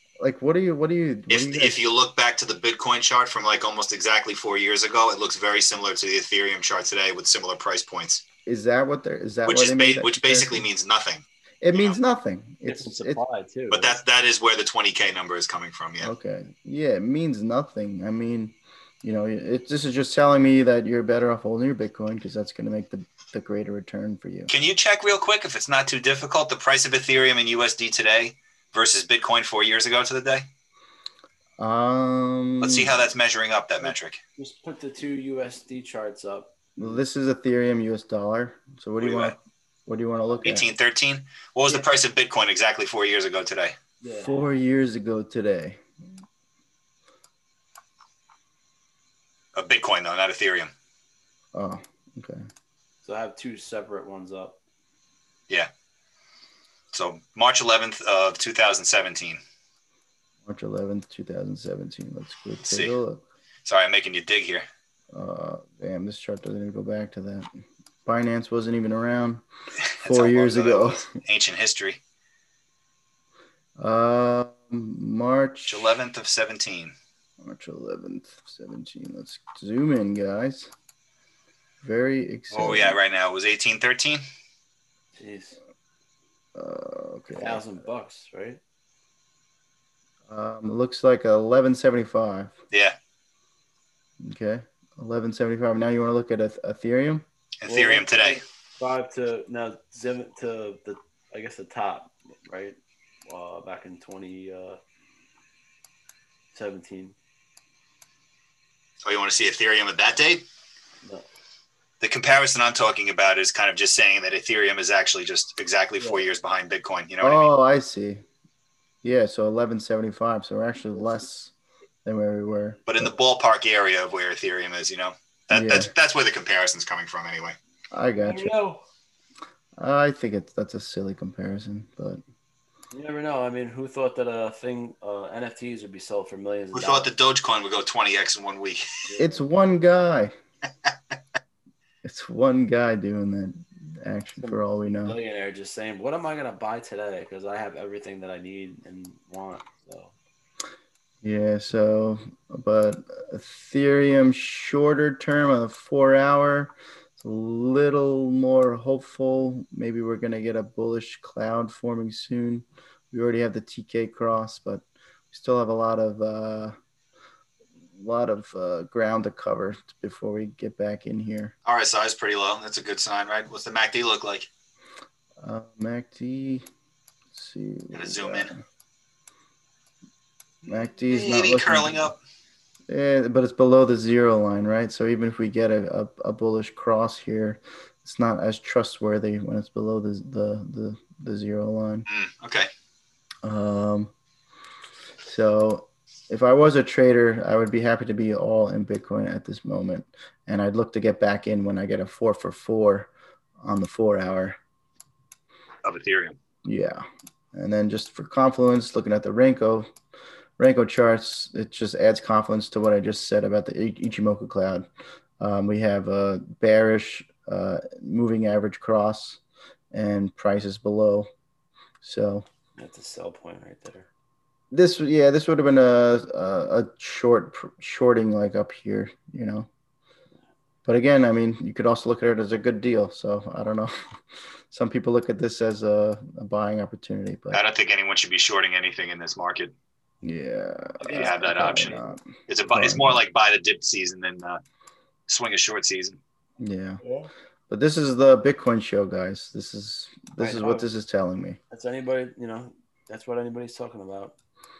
Like, what do you, what do you? What if do you if you look back to the Bitcoin chart from like almost exactly four years ago, it looks very similar to the Ethereum chart today with similar price points. Is that what they're? Is that which is ba- which basically means nothing. It means know? nothing. It's, it's supply too. But that that is where the 20k number is coming from. Yeah. Okay. Yeah, it means nothing. I mean you know, it, this is just telling me that you're better off holding your Bitcoin because that's going to make the, the greater return for you. Can you check real quick if it's not too difficult the price of Ethereum and USD today versus Bitcoin four years ago to the day? Um, let's see how that's measuring up that metric. Just put the two USD charts up. Well, this is Ethereum US dollar. So what do you want? What do you want to look 18, at? 1813. What was yeah. the price of Bitcoin exactly four years ago today? Yeah. Four years ago today. Of Bitcoin though, not Ethereum. Oh, okay. So I have two separate ones up. Yeah. So March 11th of 2017. March 11th, 2017. Let's go take See. a look. Sorry, I'm making you dig here. Uh, damn, this chart doesn't even go back to that. Binance wasn't even around four years ago. Ancient history. Uh, March 11th of 17. March 11th, 17. Let's zoom in, guys. Very exciting. Oh, yeah, right now it was 1813. Jeez. Uh, okay. Thousand bucks, right? Um, it looks like 1175. Yeah. Okay. 1175. Now you want to look at Ethereum? Ethereum well, today. Five to now zim to the I guess the top, right? Uh, back in 2017. Oh, you want to see Ethereum at that date? No. The comparison I'm talking about is kind of just saying that Ethereum is actually just exactly four yeah. years behind Bitcoin. You know oh, I, mean? Oh, I see. Yeah, so 1175. So we're actually less than where we were. But in the ballpark area of where Ethereum is, you know, that, yeah. that's that's where the comparison's coming from, anyway. I got you. Know. I think it's that's a silly comparison, but you never know. I mean, who thought that a thing uh, NFTs would be sold for millions? Who thought that Dogecoin would go 20x in one week? It's one guy. it's one guy doing that action for all we know. Millionaire just saying, "What am I gonna buy today? Because I have everything that I need and want." So. Yeah. So, but Ethereum shorter term on the four hour a little more hopeful. Maybe we're going to get a bullish cloud forming soon. We already have the TK cross, but we still have a lot of uh, lot of uh, ground to cover before we get back in here. RSI is pretty low. That's a good sign, right? What's the MACD look like? Uh, MACD. Let's see. Gonna zoom in. MACD is not looking, curling up. Yeah, but it's below the zero line, right? So even if we get a, a, a bullish cross here, it's not as trustworthy when it's below the the the, the zero line. Mm, okay. Um, so if I was a trader, I would be happy to be all in Bitcoin at this moment, and I'd look to get back in when I get a four for four on the four hour. Of Ethereum. Yeah, and then just for confluence, looking at the Renko Renko charts, it just adds confidence to what I just said about the Ichimoku cloud. Um, we have a bearish uh, moving average cross and prices below. So that's a sell point right there. This yeah, this would have been a, a, a short shorting like up here, you know. But again, I mean, you could also look at it as a good deal. So I don't know. Some people look at this as a, a buying opportunity, but I don't think anyone should be shorting anything in this market. Yeah, you have that option. Not. It's a it's more like buy the dip season than uh, swing a short season. Yeah. yeah. But this is the Bitcoin show, guys. This is this is what this is telling me. That's anybody, you know, that's what anybody's talking about.